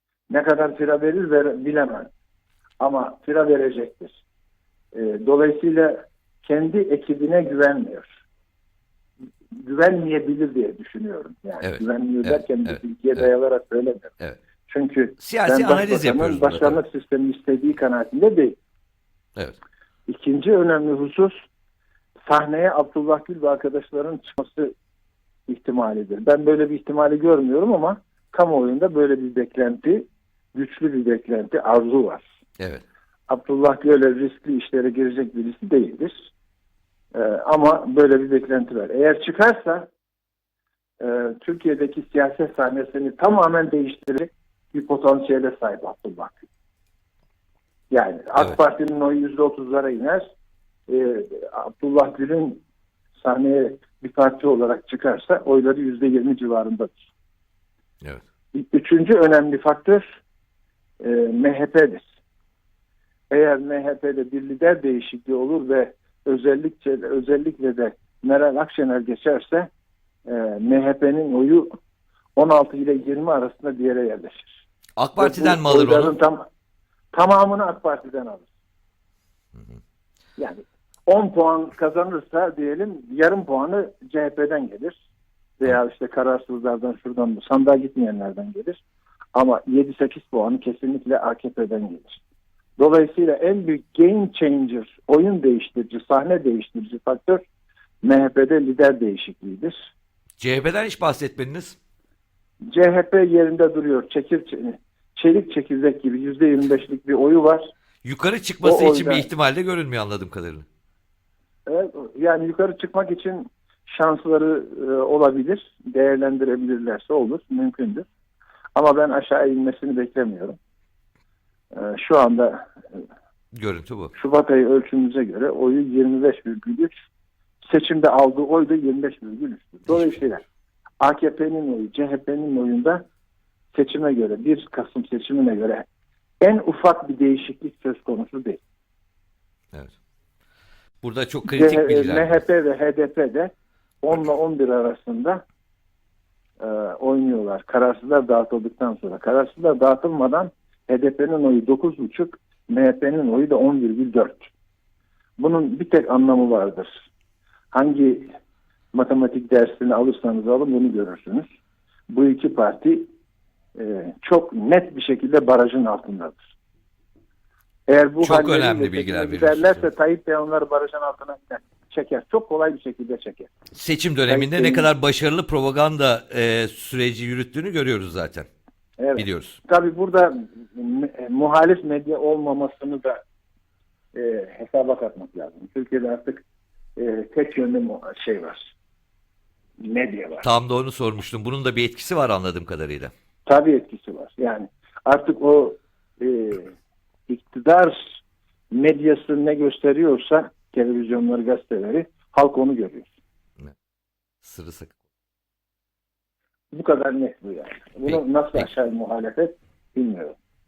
Ne kadar fira verir ver, bilemem. Ama fira verecektir. E, dolayısıyla kendi ekibine güvenmiyor. Güvenmeyebilir diye düşünüyorum. Yani Evet, güvenmiyor evet, derken evet, bilgiye evet. dayalarak söylemiyorum. Evet. Çünkü Siyasi ben analiz yapıyoruz burada. başkanlık sistemi istediği kanaatinde değil. Evet. İkinci önemli husus sahneye Abdullah Gül ve arkadaşların çıkması ihtimalidir. Ben böyle bir ihtimali görmüyorum ama kamuoyunda böyle bir beklenti, güçlü bir beklenti, arzu var. Evet. Abdullah Gül öyle riskli işlere girecek birisi değildir. Ee, ama böyle bir beklenti var. Eğer çıkarsa e, Türkiye'deki siyaset sahnesini tamamen değiştirecek bir potansiyele sahip Abdullah Gül. Yani AK Evet. Parti'nin oyu yüzde otuzlara iner. Ee, Abdullah Gül'ün sahneye bir parti olarak çıkarsa oyları yüzde yirmi civarındadır. Evet. Üçüncü önemli faktör e, MHP'dir. Eğer MHP'de bir lider değişikliği olur ve özellikle özellikle de Meral Akşener geçerse e, MHP'nin oyu 16 ile 20 arasında bir yere yerleşir. AK Parti'den mi alır onu? Tam, tamamını AK Parti'den alır. Yani 10 puan kazanırsa diyelim yarım puanı CHP'den gelir. Veya işte kararsızlardan şuradan bu sandığa gitmeyenlerden gelir. Ama 7-8 puanı kesinlikle AKP'den gelir. Dolayısıyla en büyük game changer, oyun değiştirici, sahne değiştirici faktör MHP'de lider değişikliğidir. CHP'den hiç bahsetmediniz. CHP yerinde duruyor. Çekir, çelik çekirdek gibi %25'lik bir oyu var. Yukarı çıkması O için bir oydan- ihtimal de görünmüyor anladığım kadarıyla. Evet, yani yukarı çıkmak için şansları e, olabilir. Değerlendirebilirlerse olur. Mümkündür. Ama ben aşağı inmesini beklemiyorum. E, şu anda Görüntü bu. Şubat ayı ölçümüze göre oyu 25,3. Seçimde aldığı oy da 25,3. Dolayısıyla AKP'nin oyu, CHP'nin oyunda seçime göre 1 Kasım seçimine göre en ufak bir değişiklik söz konusu değil. Evet. Burada çok kritik CH- bilgiler. MHP ve HDP de 10 ile 11 arasında e, oynuyorlar. Kararsızlar dağıtıldıktan sonra. Kararsızlar dağıtılmadan HDP'nin oyu 9,5, MHP'nin oyu da 10,4. Bunun bir tek anlamı vardır. Hangi matematik dersini alırsanız alın bunu görürsünüz. Bu iki parti e, çok net bir şekilde barajın altındadır. Eğer bu Çok önemli bilgiler giderlerse Tayyip Bey onları barajın altına iner, çeker. Çok kolay bir şekilde çeker. Seçim döneminde Sayın- ne kadar başarılı propaganda e, süreci yürüttüğünü görüyoruz zaten. Evet. Biliyoruz. Tabii burada e, muhalif medya olmamasını da e, hesaba katmak lazım. Türkiye'de artık e, tek yönlü şey var. Medya var. Tam da onu sormuştum. Bunun da bir etkisi var anladığım kadarıyla. Tabii etkisi var. Yani artık o e, iktidar medyası ne gösteriyorsa televizyonları, gazeteleri halk onu görüyor. Sırı sakın. Bu kadar net bu yani. Bunu Peki, nasıl peki. aşağı muhalefet bilmiyorum.